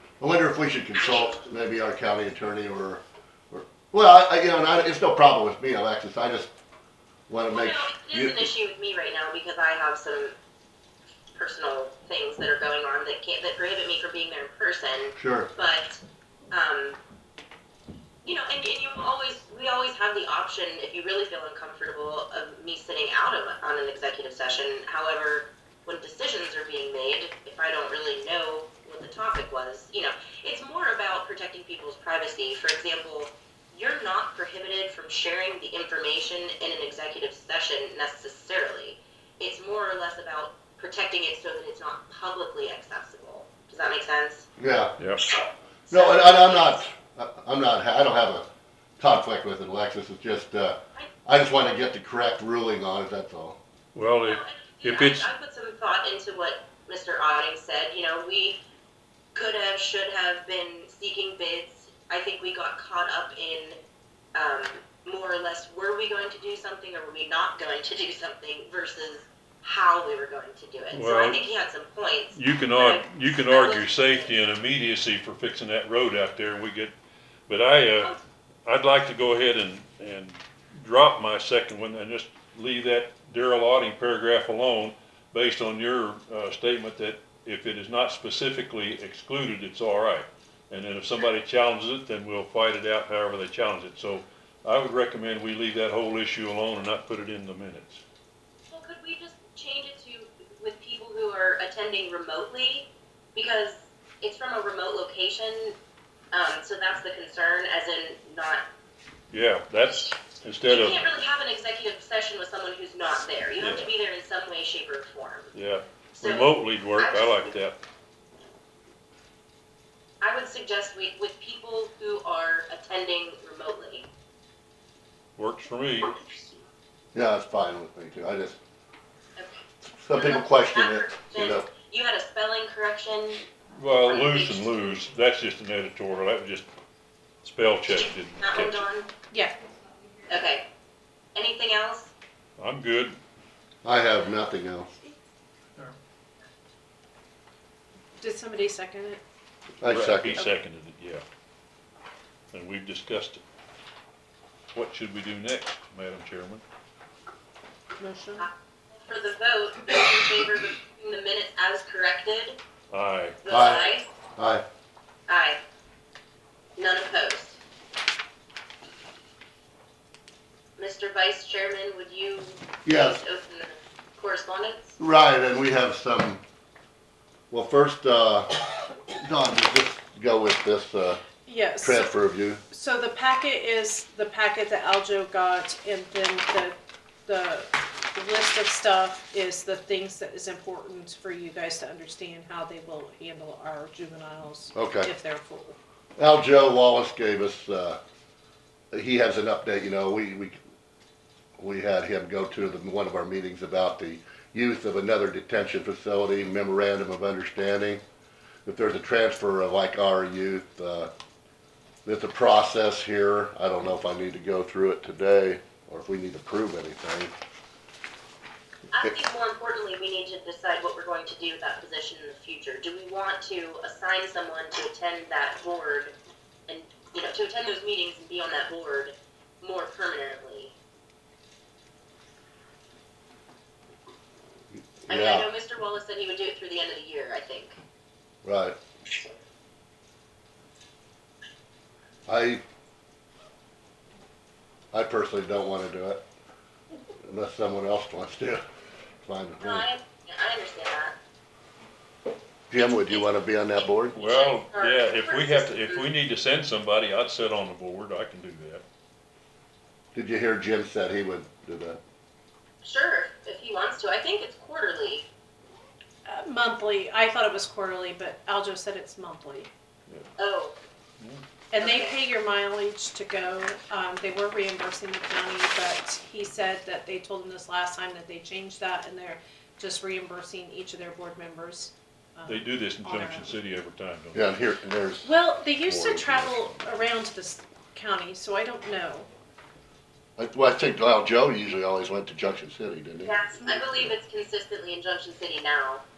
I wonder if we should consult maybe our county attorney or, or, well, I, you know, and I, it's no problem with me, Alexis, I just wanna Well, make. no, it you- is an issue with me right now because I have some personal things that are going on that can't, that prohibit me from being there in person. Sure, But, um, you know, and, and you always, we always have the option, if you really feel uncomfortable, of me sitting out of, on an executive session. However, when decisions are being made, if I don't really know what the topic was, you know, it's more about protecting people's privacy. For example, you're not prohibited from sharing the information in an executive session necessarily. It's more or less about protecting it so that it's not publicly accessible. Does that make sense? yeah, Yep. no, and, and I'm not, I- I'm not, I don't have a conflict with it, Alexis, it's just, uh, I just wanna get the correct ruling on it, that's all. Well, Well, it, and, if you know, it's- I, I put some thought into what Mr. Otting said. You know, we could have, should have been seeking bids. I think we got caught up in um, more or less were we going to do something or were we not going to do something versus how we were going to do it. so I Well- think he had some points. you can argue, you can argue safety and immediacy for fixing that road out there and we get, but I, uh, I'd like to go ahead and, and drop my second one and just leave that Daryl Auding paragraph alone based on your, uh, statement that if it is not specifically excluded, it's all right. And then if somebody challenges it, then we'll fight it out however they challenge it. So I would recommend we leave that whole issue alone and not put it in the minutes. Well, could we just change it to with people who are attending remotely? Because it's from a remote location. Um, so that's the concern, as in not Yeah, that's, instead You of, can't really have an executive session with someone who's not there. You have to be there in some way, shape, or form. yeah, So remotely'd work, I like that. I would suggest we, with people who are attending remotely. Works for me. Yeah, that's fine with me too, I just, Okay. some people question it, you know, You had a spelling correction. Well, lose and lose, that's just an editorial, that was just spell check, didn't That one, catch it. Dawn? Yeah. Okay. Anything else? I'm good. I have nothing else. Did somebody second it? I Right, second. He seconded it, yeah. And we've discussed it. What should we do next, Madam Chairman? Motion? For the vote, those in favor of approving the minutes as corrected, Aye, vote Aye. aye. Aye. Aye. None opposed. Mr. Vice Chairman, would you Yes, please open the correspondence? right, and we have some, well, first, uh, Don, just go with this, uh, Yes. transfer review. So the packet is the packet that Aljo got, and then the, the list of stuff is the things that is important for you guys to understand how they will handle our juveniles Okay. if they're full. Al Joe Wallace gave us, uh, he has an update, you know, we, we, we had him go to the, one of our meetings about the use of another detention facility memorandum of understanding. If there's a transfer of like our youth, uh, there's a process here. I don't know if I need to go through it today or if we need to prove anything. I think more importantly, we need to decide what we're going to do with that position in the future. Do we want to assign someone to attend that board and, you know, to attend those meetings and be on that board more permanently? I mean, I Yeah, know Mr. Wallace said he would do it through the end of the year, I think. right. I, I personally don't wanna do it unless someone else wants to. Fine with No, me. I, I understand that. Jim, would you wanna be on that board? well, yeah, if we have to, if we need to send somebody, I'd sit on the board, I can do that. Did you hear Jim said he would do that? Sure, if he wants to. I think it's quarterly. Uh, monthly, I thought it was quarterly, but Aljo said it's monthly. Oh, And they Okay. pay your mileage to go, um, they were reimbursing the county, but he said that they told him this last time that they changed that and they're just reimbursing each of their board members. um, They do this in Junction City every time, don't they? Yeah, and here, and there's, Well, they used Board to of travel around to this county, so I don't know. I- well, I think, well, Joe usually always went to Junction City, didn't he? that's, I believe it's consistently in Junction City now.